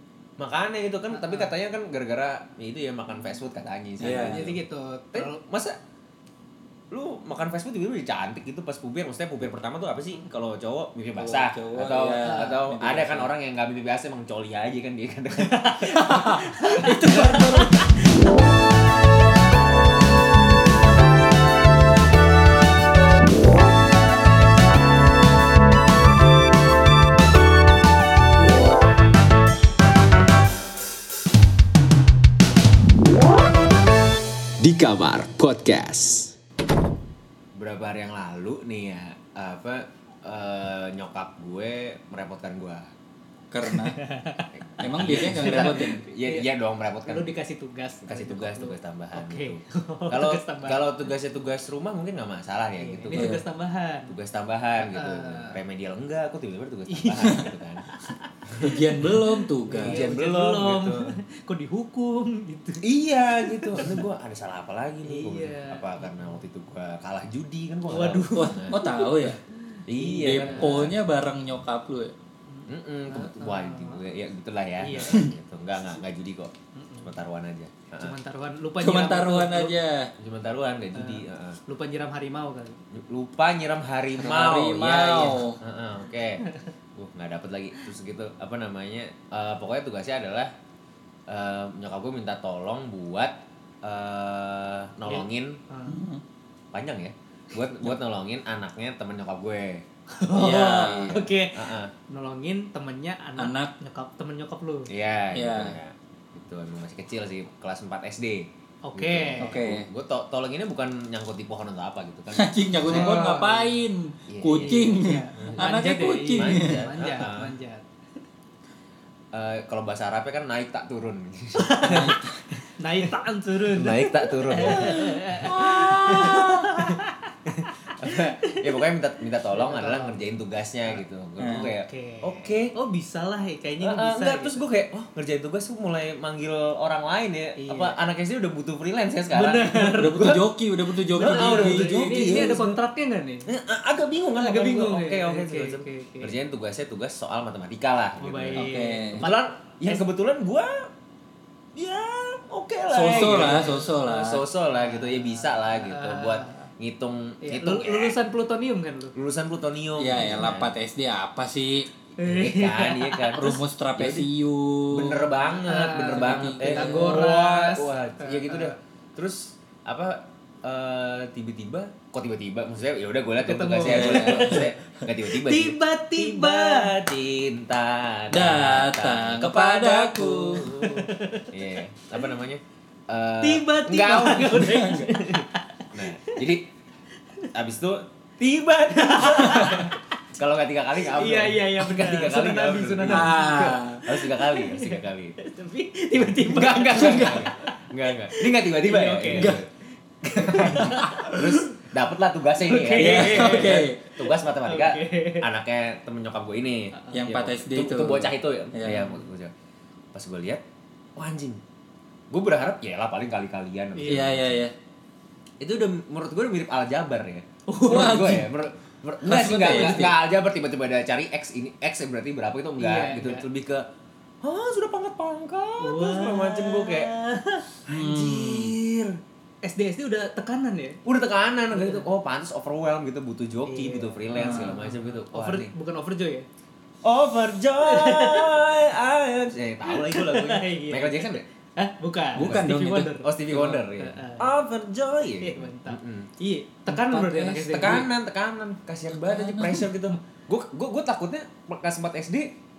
makanya gitu kan tapi katanya kan gara-gara ya itu ya makan fast food katanya sih Iya. Katanya Jadi gitu. gitu. tapi Terlalu- masa lu makan fast food juga udah cantik gitu pas puber maksudnya puber pertama tuh apa sih kalau cowok mimpi Kalau basah cowok, atau iya, atau mimpi ada kan basah. orang yang nggak mimpi basah emang coli aja kan dia kan Di Kamar Podcast. berapa hari yang lalu nih ya apa eh, nyokap gue merepotkan gue Karena emang biasanya nggak ngerepotin. ya iya dong merepotkan Lu dikasih tugas. kasih tugas tugas tambahan Oke. gitu. Kalau Tugas tambahan. Iya. kalau tugasnya tugas rumah mungkin nggak masalah ya gitu. Ini tugas tambahan. tugas tambahan gitu. Ah. Remedial enggak, aku tiba-tiba tugas tambahan gitu kan. Ujian belum tugas. Ujian belum, gitu. Kok dihukum gitu. iya gitu. Ini gua ada salah apa lagi nih? Gua Iya. bilang, Apa karena waktu itu gua kalah judi kan gua. nggak Waduh, tahu. wah, Nah, oh tahu ya? Iya. Deponya bareng nyokap lu ya? Heeh, kebetulan gitu. Ya gitulah ya. Iya. Gitu. Enggak enggak enggak judi kok. Cuma taruhan aja. Ah, ah. Cuman taruhan lupa Cuman nyiram- taruhan lu- aja. Cuma taruhan enggak judi. ah, ah. Lupa nyiram harimau kan. lupa nyiram harimau, Harimau. Ya, ya. iya. Heeh, oke Gua nggak dapet lagi terus gitu apa namanya eh, pokoknya tugasnya adalah eh, nyokap gue minta tolong buat eh, nolongin Ah. Oh. panjang ya buat buat nolongin anaknya temen nyokap gue Iya. Oke. Heeh. Nolongin temennya anak, Anak. nyokap temen nyokap lu. iya gitu Iya. ya. Gitu, emang masih kecil sih kelas 4 SD Oke. gue Oke. Gitu. to tologinnya bukan nyangkut di pohon atau apa gitu kan Anjing nyakutin pohon ngapain? Iya, Kucing. Iya. Anaknya Manjat ya, kucing. iya. Manjat. Manjat, Ah, ah. manjat. Eh, kalau bahasa Arabnya kan naik tak turun Naik tahan turun. naik tak turun ya pokoknya minta minta tolong adalah ngerjain tugasnya gitu gue Hmm. kayak Ah. Oke. oke Oh bisa lah ya, kayaknya Ah, ini ah, bisa. enggak gitu. terus gue kayak oh ngerjain tugas gue mulai manggil orang lain ya Iya. apa anak SD udah butuh freelance ya sekarang Udah butuh joki, udah butuh joki. Udah, udah gigi. butuh joki. iya. ini, ini ada kontraknya nggak nih? Eh, agak bingung kan Agak makanya bingung, gua, oke iya. oke Oke, segala macam. oke, oke. ngerjain tugasnya tugas soal matematika lah Oh, gitu. baik. Oke. kebetulan ya kebetulan gue ya oke lah Sosok gitu. lah, sosok lah. sosok lah gitu ya bisa lah gitu buat ngitung Ah. Iya, ngitung lu- lulusan plutonium kan lu? lulusan plutonium Iya, ya, gitu kan. 4 SD apa sih? Iya kan iya kan Terus, Rumus jadi, trapesium. bener banget Ah, bener seperti banget Eh, Pythagoras. wah, wah, ya gitu deh terus apa eh, tiba-tiba kok tiba-tiba maksudnya ya udah gue liat dong Ketemu. tugasnya gue liat maksudnya nggak tiba-tiba sih. Tiba-tiba. cinta Datang kepadaku. Iya, apa namanya Eh, Tiba-tiba. nggak, nah jadi abis itu tiba kalau nggak tiga kali nggak Iya, iya, iya, benar. benar tiga kali Sunan nggak Abi, upload. Sunan Abi. Ah. harus tiga kali harus tiga kali Tapi tiba-tiba. enggak enggak enggak enggak enggak ini nggak tiba-tiba Iya, ya oke. Iya, iya. terus dapatlah tugasnya ini Oke. ya Oke. tugas matematika Oke. anaknya temen nyokap gue ini Ya, Yang empat SD itu. tuh bocah itu ya Iya. Iya, bocah. pas gue lihat wah anjing gue berharap ya lah paling kali-kalian Iya, iya, iya. itu udah menurut gue udah mirip aljabar ya Wah, menurut gue anjing. ya menurut menurut- Enggak sih, enggak, Maksudnya ya, enggak, pasti. enggak aljabar tiba-tiba ada cari X ini, X berarti berapa itu enggak Iya, gitu, enggak. lebih ke Ah, sudah pangkat-pangkat, terus segala macem gue kayak Anjir Hmm. SD-SD udah tekanan ya? Udah tekanan, enggak gitu, oh pantas overwhelm gitu, butuh joki, Iya. butuh freelance, segala macem gitu Wah, Over, nih. bukan overjoy ya? Overjoy, I am Eh, tau lah itu lagunya Iya. Michael Jackson deh? Hah? Bukan. Bukan dong Stevie itu. Wonder. Oh, Stevie Wonder ya Heeh. Overjoy Iya, gitu. mantap. Mm-mm. ya, Iya, tekanan Empat berarti anak SD. SD. tekanan tekanan kasihan banget aja pressure gitu gue gue gue takutnya kelas 4 SD